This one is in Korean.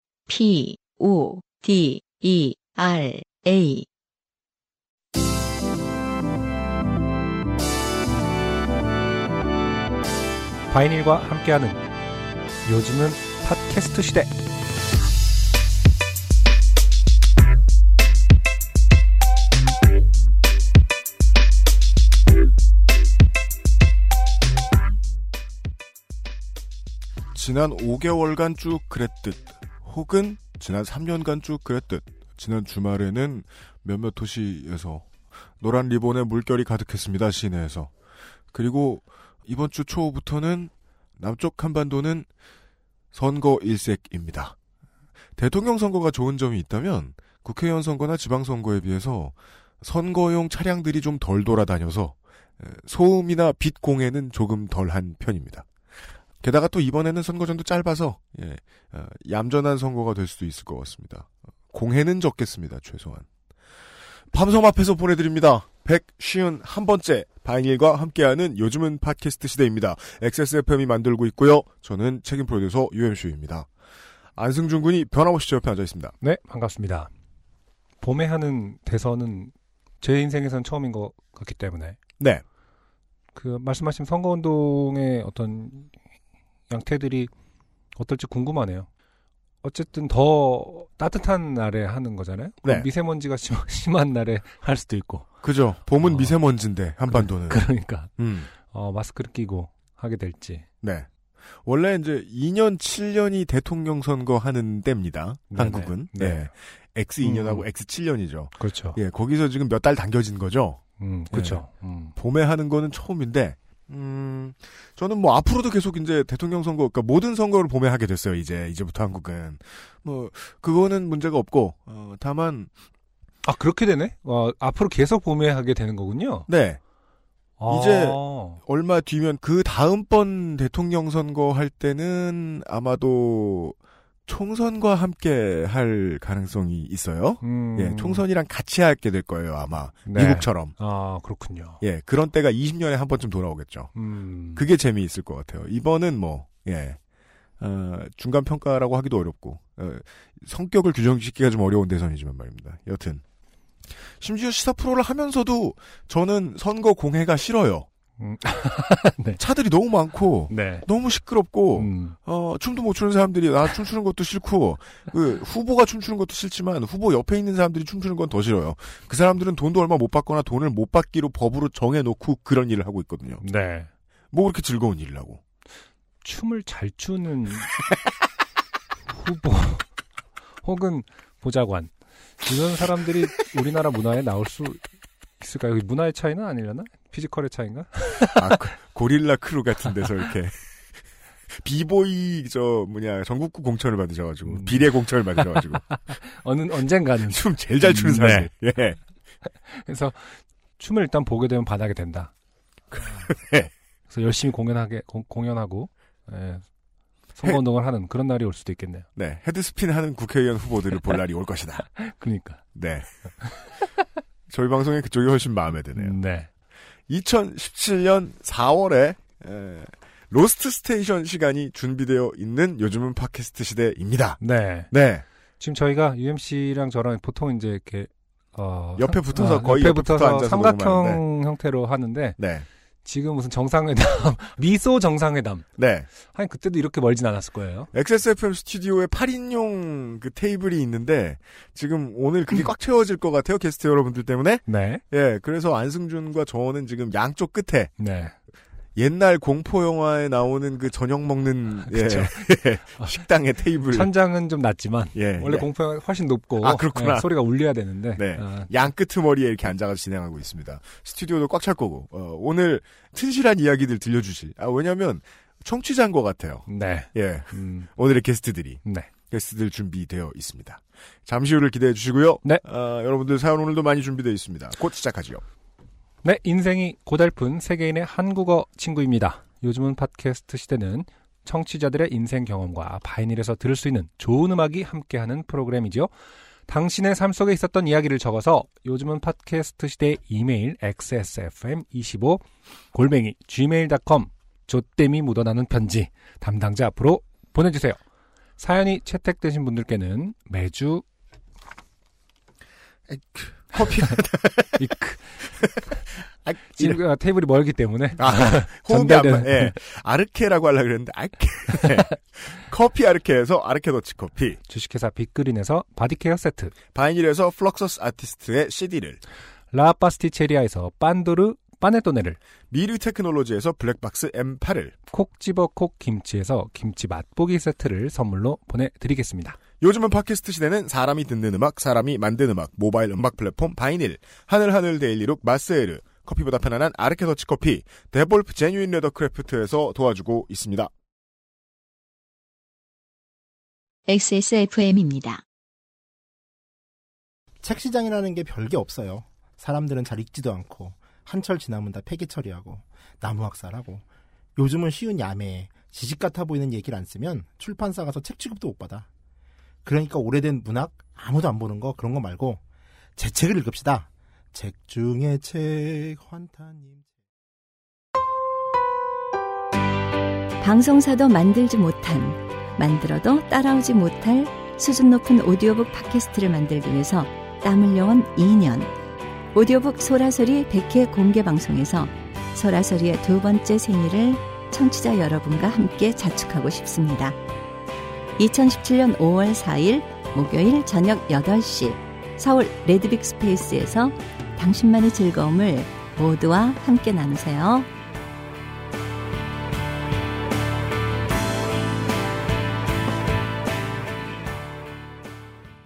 P, O, D, E, R, A. 바이닐과 함께하는 요즘은 팟캐스트 시대. 지난 5개월간 쭉 그랬듯 혹은 지난 3년간 쭉 그랬듯 지난 주말에는 몇몇 도시에서 노란 리본의 물결이 가득했습니다 시내에서 그리고 이번 주 초부터는 남쪽 한반도는 선거 일색입니다 대통령 선거가 좋은 점이 있다면 국회의원 선거나 지방선거에 비해서 선거용 차량들이 좀 덜 돌아다녀서 에, 소음이나 빛 공해는 조금 덜한 편입니다 게다가 또 이번에는 선거전도 짧아서 예, 어, 얌전한 선거가 될 수도 있을 것 같습니다. 공해는 적겠습니다. 최소한. 밤섬 앞에서 보내드립니다. 151번째 바인일과 함께하는 요즘은 팟캐스트 시대입니다. XSFM이 만들고 있고요. 저는 책임 프로듀서 UMC입니다. 안승준 군이 변함없이 제 옆에 앉아 있습니다. 네, 반갑습니다. 봄에 하는 대선은 제 인생에선 처음인 것 같기 때문에 네. 그 말씀하신 선거운동의 어떤 양태들이 어떨지 궁금하네요. 어쨌든 더 따뜻한 날에 하는 거잖아요. 네. 미세먼지가 심, 심한 날에 할 수도 있고. 그죠. 봄은 어. 미세먼지인데 한반도는. 그러니까 음. 어, 마스크를 끼고 하게 될지. 네. 원래 이제 2년 7년이 대통령 선거 하는 때입니다. 네네. 한국은. 네. 네. X2년하고 음. X7년이죠. 그렇죠. 예, 거기서 지금 몇 달 당겨진 거죠. 예. 음, 그렇죠. 음. 봄에 하는 거는 처음인데, 음, 저는 뭐 앞으로도 계속 이제 대통령 선거, 그러니까 모든 선거를 봄에 하게 됐어요. 이제 이제부터 한국은 뭐 그거는 문제가 없고, 어, 다만 아 그렇게 되네. 어, 앞으로 계속 봄에하게 되는 거군요. 네 이제- 아, 얼마 뒤면 그 다음번 대통령 선거 할 때는 아마도 총선과 함께 할 가능성이 있어요. 음. 예, 총선이랑 같이 하게 될 거예요 아마 네. 미국처럼. 아 그렇군요. 예, 그런 때가 20년에 한 번쯤 돌아오겠죠. 음. 그게 재미있을 것 같아요. 이번은 뭐, 예. 어, 중간 평가라고 하기도 어렵고, 어, 성격을 규정짓기가 좀 어려운 대선이지만 말입니다. 여튼. 심지어 시사 프로를 하면서도 저는 선거 공해가 싫어요. 음. 네. 차들이 너무 많고, 네. 너무 시끄럽고, 음. 어, 춤도 못 추는 사람들이 나 춤추는 것도 싫고, 그, 후보가 춤추는 것도 싫지만, 후보 옆에 있는 사람들이 춤추는 건 더 싫어요. 그 사람들은 돈도 얼마 못 받거나 돈을 못 받기로 법으로 정해놓고 그런 일을 하고 있거든요. 네. 뭐 그렇게 즐거운 일이라고. 춤을 잘 추는 후보 혹은 보좌관 이런 사람들이 우리나라 문화에 나올 수 있을까요? 여기 문화의 차이는 아니려나? 피지컬의 차이인가? 아, 고- 고릴라 크루 같은 데서 이렇게 비보이 저 뭐냐 전국구 공천을 받으셔가지고 음. 비례 공천을 받으셔가지고 어느 언젠가는 춤 제일 잘 추는 음, 사람 예 그래서 춤을 일단 보게 되면 반하게 된다. 아, 네. 그래서 열심히 공연하게 공- 공연하고 예, 선거운동을 하는 그런 날이 올 수도 있겠네요. 네, 헤드스핀 하는 국회의원 후보들을 볼 날이 올 것이다 그러니까 네 저희 방송에 그쪽이 훨씬 마음에 드네요 네. 2017년 4월에 로스트 스테이션 시간이 준비되어 있는 요즘은 팟캐스트 시대입니다 네. 네 지금 저희가 UMC랑 저랑 보통 이제 이렇게 어, 옆에 삼- 붙어서 아, 거의 옆에 옆에 붙어 붙어서 앉아서 삼각형 녹음하는데. 형태로 하는데 네, 지금 무슨 정상회담 미소 정상회담 네. 한 그때도 이렇게 멀진 않았을 거예요. XSFM 스튜디오에 8인용 그 테이블이 있는데 지금 오늘 그게 꽉 채워질 것 같아요 게스트 여러분들 때문에 네, 예 그래서 안승준과 저는 지금 양쪽 끝에 네, 옛날 공포 영화에 나오는 그 저녁 먹는 예, 아, 그쵸. 예, 식당의 테이블 천장은 좀 낮지만 예 원래 예. 공포가 훨씬 높고 아, 그렇구나. 예, 소리가 울려야 되는데 네. 아, 양 끄트머리에 이렇게 앉아서 진행하고 있습니다. 스튜디오도 꽉 찰 거고 어, 오늘 튼실한 이야기들 들려주실 아 왜냐하면 청취자인 것 같아요. 네, 예 음, 오늘의 게스트들이 네. 게스트들 준비되어 있습니다. 잠시 후를 기대해 주시고요. 네. 아, 여러분들 사연 오늘도 많이 준비되어 있습니다. 곧 시작하지요. 네, 인생이 고달픈 세계인의 한국어 친구입니다. 요즘은 팟캐스트 시대는 청취자들의 인생 경험과 바이닐에서 들을 수 있는 좋은 음악이 함께하는 프로그램이죠. 당신의 삶 속에 있었던 이야기를 적어서 요즘은 팟캐스트 시대 이메일 xsfm25 골뱅이 gmail.com 조땜이 묻어나는 편지 담당자 앞으로 보내주세요. 사연이 채택되신 분들께는 매주 커피. 이크 아, 지금 아, 테이블이 멀기 때문에 아, 호흡이 안 전달되는- 네. 맞. 예. 아르케라고 하려고 그랬는데 아르케. 네. 커피 아르케에서 아르케 더치 커피. 주식회사 빅그린에서 바디케어 세트, 바이닐에서 플럭서스 아티스트의 CD를 라파스티체리아에서 빤도르 빠네토네를, 미르 테크놀로지에서 블랙박스 M8을 콕 집어 콕 김치에서 김치 맛보기 세트를 선물로 보내드리겠습니다. 요즘은 팟캐스트 시대는 사람이 듣는 음악, 사람이 만든 음악, 모바일 음악 플랫폼 바이닐, 하늘하늘 데일리룩 마스에르, 커피보다 편안한 아르케 더치 커피, 데볼프 제뉴인 레더 크래프트에서 도와주고 있습니다. XSFM입니다. 책 시장이라는 게 별게 없어요. 사람들은 잘 읽지도 않고 한철 지나면 다 폐기 처리하고 나무 학살하고 요즘은 쉬운 야매에 지식 같아 보이는 얘기를 안 쓰면 출판사 가서 책 취급도 못 받아. 그러니까 오래된 문학 아무도 안 보는 거 그런 거 말고 제 책을 읽읍시다. 책 중에 책 환타님 방송사도 만들지 못한, 만들어도 따라오지 못할 수준 높은 오디오북 팟캐스트를 만들기 위해서 땀 흘려온 2년. 오디오북 소라소리 100회 공개 방송에서 소라소리의 두 번째 생일을 청취자 여러분과 함께 자축하고 싶습니다. 2017년 5월 4일 목요일 저녁 8시 서울 레드빅 스페이스에서 당신만의 즐거움을 모두와 함께 나누세요.